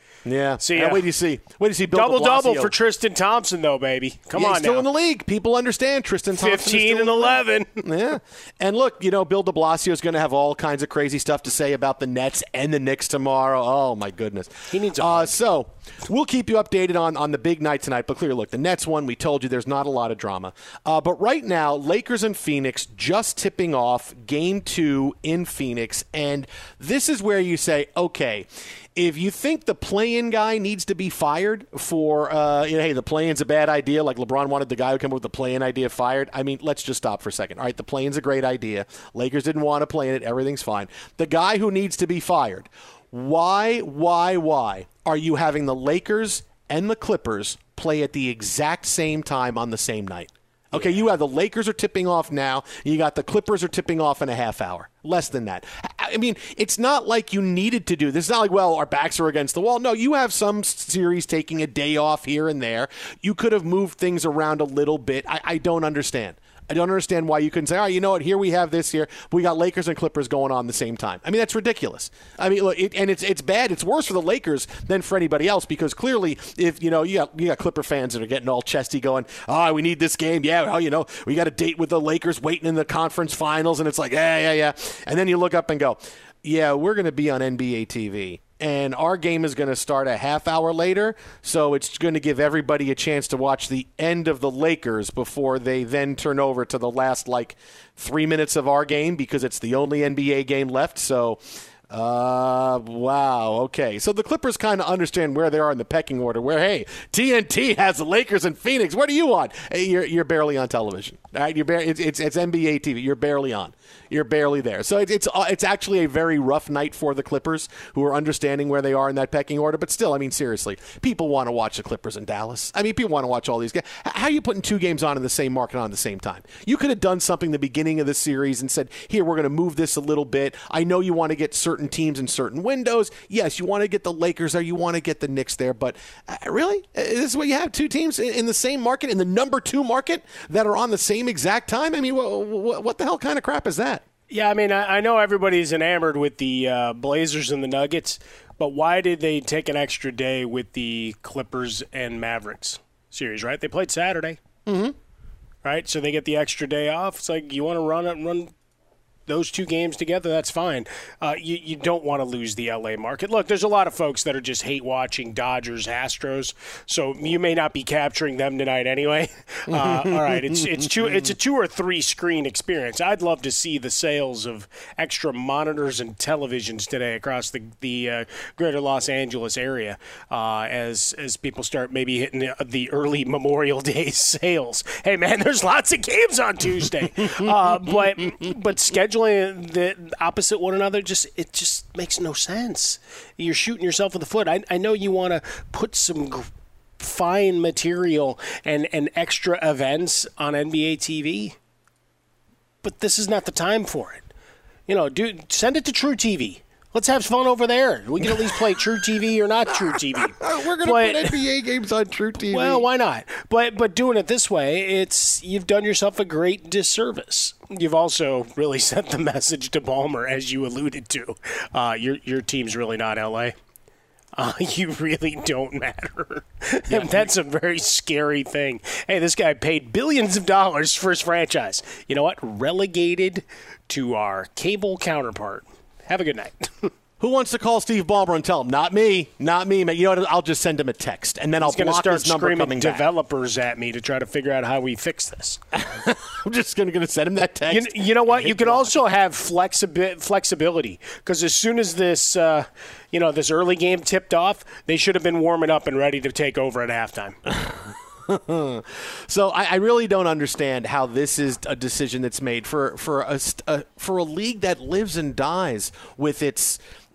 Yeah. See wait you see? Wait you see? Bill double double for Tristan Thompson, though, baby. Come Yeah, on he's still now. in the league. People understand Tristan Thompson. is 15 still and 11. Yeah. And look, you know, Bill de Blasio is going to have all kinds of crazy stuff to say about the Nets and the Knicks tomorrow. Oh, my goodness. He needs a uh, So we'll keep you updated on, on the big night tonight. But clearly, look, the Nets one. We told you there's not a lot of drama. Uh, but right now, Lakers and Phoenix just tipping off game two in Phoenix. And this is where you say, okay, if you think the play-in guy needs to be fired for, uh, you know, hey, the play-in's a bad idea, like LeBron wanted the guy who came up with the play-in idea fired. I mean, let's just stop for a second. All right, the play-in's a great idea. Lakers didn't want to play in it. Everything's fine. The guy who needs to be fired. Why, why, why are you having the Lakers and the Clippers play at the exact same time on the same night? Okay, you have the Lakers are tipping off now. You got the Clippers are tipping off in a half hour. Less than that. I mean, it's not like you needed to do this. It's not like, well, our backs are against the wall. No, you have some series taking a day off here and there. You could have moved things around a little bit. I, I don't understand. I don't understand why you couldn't say, "Oh, you know what? Here we have this here. We got Lakers and Clippers going on the same time." I mean, that's ridiculous. I mean, look, it, and it's it's bad. It's worse for the Lakers than for anybody else because clearly, if you know, you got you got Clipper fans that are getting all chesty, going, "Oh, we need this game. Yeah, well, you know, we got a date with the Lakers waiting in the conference finals," and it's like, yeah, yeah, yeah. And then you look up and go, "Yeah, we're going to be on NBA TV." And our game is going to start a half hour later. So it's going to give everybody a chance to watch the end of the Lakers before they then turn over to the last like three minutes of our game because it's the only NBA game left. So. Uh, wow. Okay. So the Clippers kind of understand where they are in the pecking order. Where hey, TNT has the Lakers and Phoenix. What do you want? Hey, you're you're barely on television. All right. You're bar- it's, it's it's NBA TV. You're barely on you're barely there. So it, it's uh, it's actually a very rough night for the Clippers, who are understanding where they are in that pecking order. But still, I mean, seriously, people want to watch the Clippers in Dallas. I mean, people want to watch all these games. How are you putting two games on in the same market on at the same time? You could have done something the beginning of the series and said, "Here, we're going to move this a little bit." I know you want to get certain teams in certain windows. Yes, you want to get the Lakers there, you want to get the Knicks there, but uh, really, uh, this is what you have: two teams in, in, the same market, in the number two market, that are on the same exact time. I mean, what, what the hell kind of crap is that? Yeah, I mean, I, I know everybody's enamored with the uh, Blazers and the Nuggets, but why did they take an extra day with the Clippers and Mavericks series? Right? They played Saturday. Mm-hmm. Right, so they get the extra day off. It's like you want to run it, run those two games together, that's fine. Uh, you, you don't want to lose the LA market. Look, there's a lot of folks that are just hate watching Dodgers, Astros, so you may not be capturing them tonight anyway. Uh, all right, it's it's two it's a two or three screen experience. I'd love to see the sales of extra monitors and televisions today across the the uh, greater Los Angeles area uh, as as people start maybe hitting the, the, early Memorial Day sales. Hey man, there's lots of games on Tuesday, uh, but but schedule the opposite one another just it just makes no sense. You're shooting yourself in the foot. I, I know you want to put some fine material and, and extra events on NBA TV, but this is not the time for it. You know, dude, send it to truTV. Let's have fun over there. We can at least play True TV or not True TV. We're going to put NBA games on True TV. Well, why not? But but doing it this way, it's you've done yourself a great disservice. You've also really sent the message to Ballmer, as you alluded to. Uh, your your team's really not LA. Uh, you really don't matter. Yeah. that's a very scary thing. Hey, this guy paid billions of dollars for his franchise. You know what? Relegated to our cable counterpart. Have a good night. Who wants to call Steve Ballmer and tell him? Not me, not me. Man. You know what? I'll just send him a text, and then He's I'll block start his number coming developers back. at me to try to figure out how we fix this. I'm just going to send him that text. You, you know what? You can also have flexibi- flexibility because as soon as this, uh, you know, this early game tipped off, they should have been warming up and ready to take over at halftime. so I, I, really don't understand how this is a decision that's made for for a, a for a league that lives and dies with its